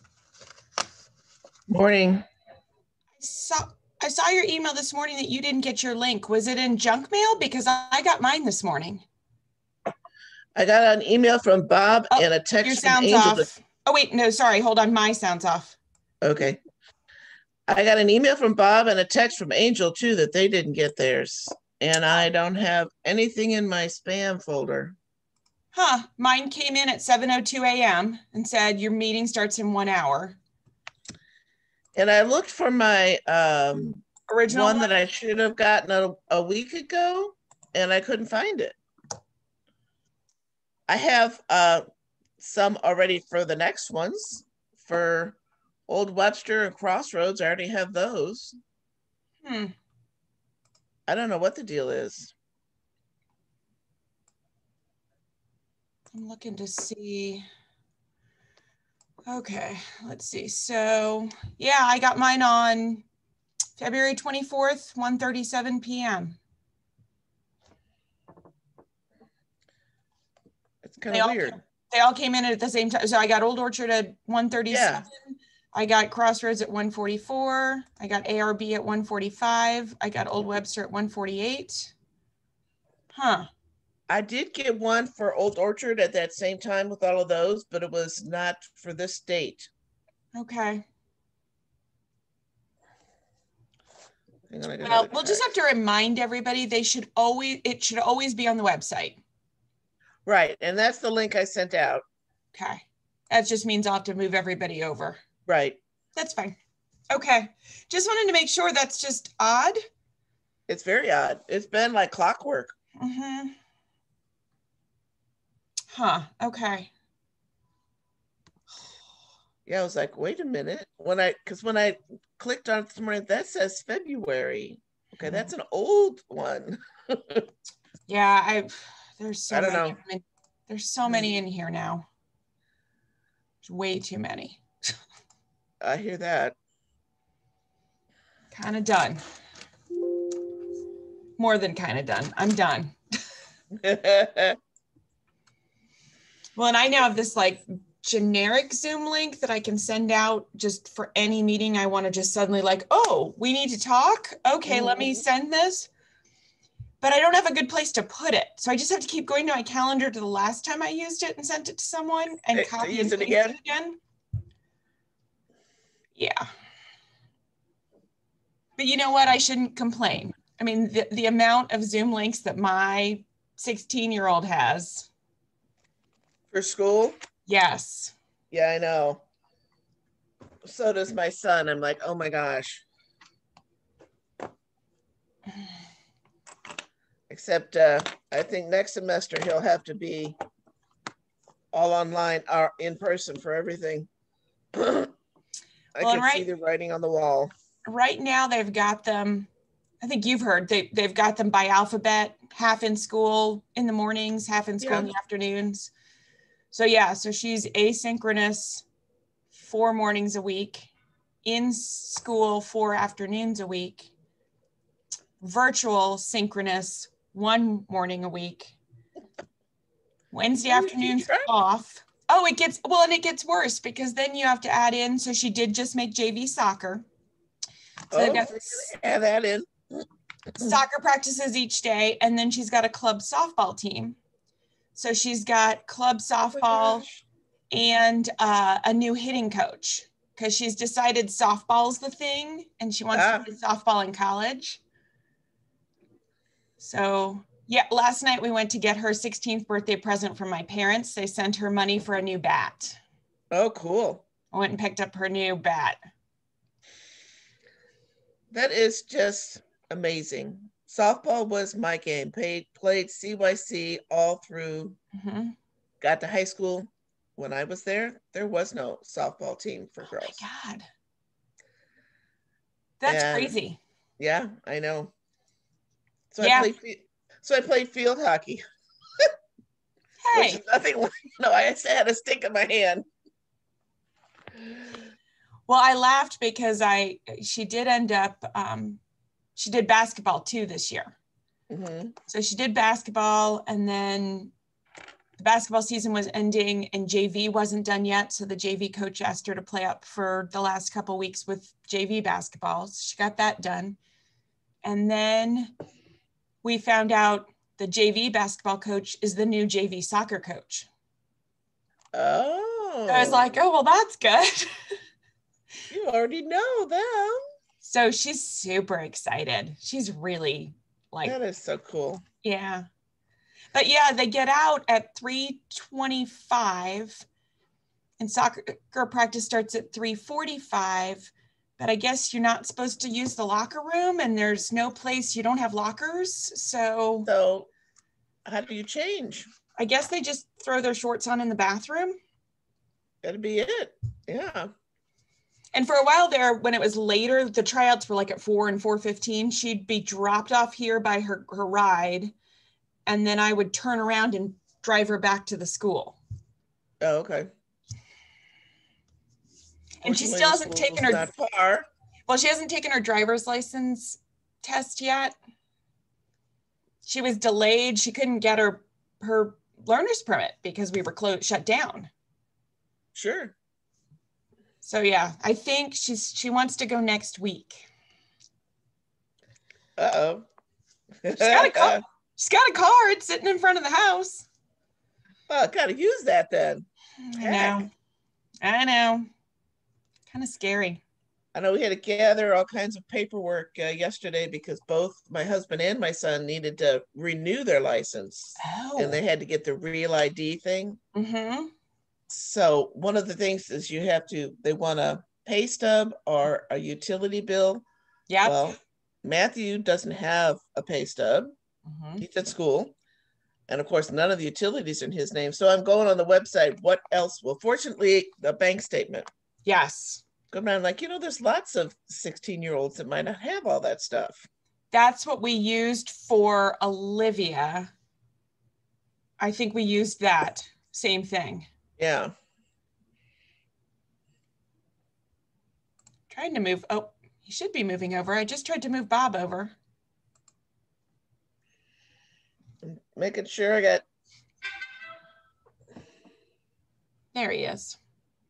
Morning. I saw, I saw your email this morning that you didn't get your link. Was it in junk mail? Because I got mine this morning. I got an email from Bob Oh, and a Your text from Angel. off. Oh, wait, no, sorry. Hold on. My sound's off. Okay. I got an email from Bob and a text from Angel too that they didn't get theirs. And I oh. don't have anything in my spam folder. Huh. Mine came in at 7:02 a.m. and said your meeting starts in one hour. And I looked for my um Original one one? that I should have gotten a, a week ago and I couldn't find it. I have uh some already for the next ones for Old Webster and Crossroads. I already have those. Hmm. I don't know what the deal is. I'm looking to see. Okay, let's see. So, yeah, I got mine on February 24th, 1:37 p.m. It's kind of weird. They all came in at the same time. So I got Old Orchard at 137. I got Crossroads at 144. I got ARB at 145. I got Old mm-hmm. Webster at 148. Huh. I did get one for Old Orchard at that same time with all of those, but it was not for this date. Okay. Hang on, I got Well, we'll just have to remind everybody they should always it should always be on the website. Right, and that's the link I sent out. Okay. That just means I'll have to move everybody over. Right, That's fine. Okay. Just wanted to make sure that's just odd. it's very odd. It's been like clockwork. Mm-hmm. Huh. Okay. Yeah, I was like, wait a minute. When I, because when I clicked on it that says February. Okay, Hmm. that's an old one. Yeah, I there's so I don't many. know. There's so many in here now. There's way too many. I hear that. Kind of done. More than kind of done. I'm done. Well, and I now have this like generic Zoom link that I can send out just for any meeting I want to just suddenly like, oh, we need to talk. Okay, let me Mhm. send this. But I don't have a good place to put it. So I just have to keep going to my calendar to the last time I used it and sent it to someone and copy and it paste it again. Yeah. But you know what? I shouldn't complain. I mean, the, the amount of Zoom links that my 16 year old has, For school? yes. Yeah, I know. So does my son. I'm like, oh my gosh. Except uh, I think next semester he'll have to be all online or in person for everything. I Well, can see the writing on the wall. right now they've got them i think you've heard they, they've got them by alphabet half in school in the mornings half in school in the afternoons so yeah so she's asynchronous four mornings a week in school four afternoons a week virtual synchronous one morning a week wednesday afternoons off oh it gets well and it gets worse because then you have to add in so she did just make jv soccer so Oh, got so you're gonna add that in. soccer practices each day, and then she's got a club softball team. So she's got club Oh softball gosh. and uh, a new hitting coach because she's decided softball's the thing, and she wants Ah. to play softball in college. So yeah, last night we went to get her 16th birthday present from my parents. They sent her money for a new bat. Oh, cool. I went and picked up her new bat. That is just amazing. Softball was my game. Played played CYC all through. Mhm. Got to high school. When I was there, there was no softball team for Oh my girls. God. That's And- crazy. Yeah, I know. So Yeah. I played. So I played field hockey, Hey. nothing. You know, I had a stick in my hand. Well, I laughed because I she did end up um, she did basketball too this year. Mhm. So she did basketball and then the basketball season was ending and JV wasn't done yet. So the JV coach asked her to play up for the last couple weeks with JV basketball. So she got that done. And then we found out the JV basketball coach is the new JV soccer coach. Oh. So I was like, oh, well, that's good. you already know them. So she's super excited. She's really like, that is so cool. Yeah. But yeah, they get out at 325 and soccer practice starts at 345 but i guess you're not supposed to use the locker room and there's no place you don't have lockers so so how do you change i guess they just throw their shorts on in the bathroom that'd be it yeah and for a while there when it was later the tryouts were like at 4 and 4.15 she'd be dropped off here by her, her ride and then I would turn around and drive her back to the school. Oh, okay. And she still hasn't taken her far. Well, she hasn't taken her driver's license test yet. She was delayed. She couldn't get her her learner's permit because we were closed shut down. Sure. So yeah, I think she's she wants to go next week. Uh oh. she's got a couple, She's got a card sitting in front of the house. Oh, gotta use that then. I know. I know. Kind of scary. I know we had to gather all kinds of paperwork uh, yesterday because both my husband and my son needed to renew their license. Oh. And they had to get the real ID thing. Mm-hmm. So one of the things is you have to, they want a pay stub or a utility bill. Yeah. Well, Matthew doesn't have a pay stub. Mm-hmm. He's at school. And of course, none of the utilities in his name. So I'm going on the website. What else? Well, fortunately, the bank statement. Yes. Come around like, you know, there's lots of 16 year olds that might not have all that stuff. That's what we used for Olivia. I think we used that same thing. Yeah. Trying to move. Oh, he should be moving over. I just tried to move Bob over. making sure I got. There he is.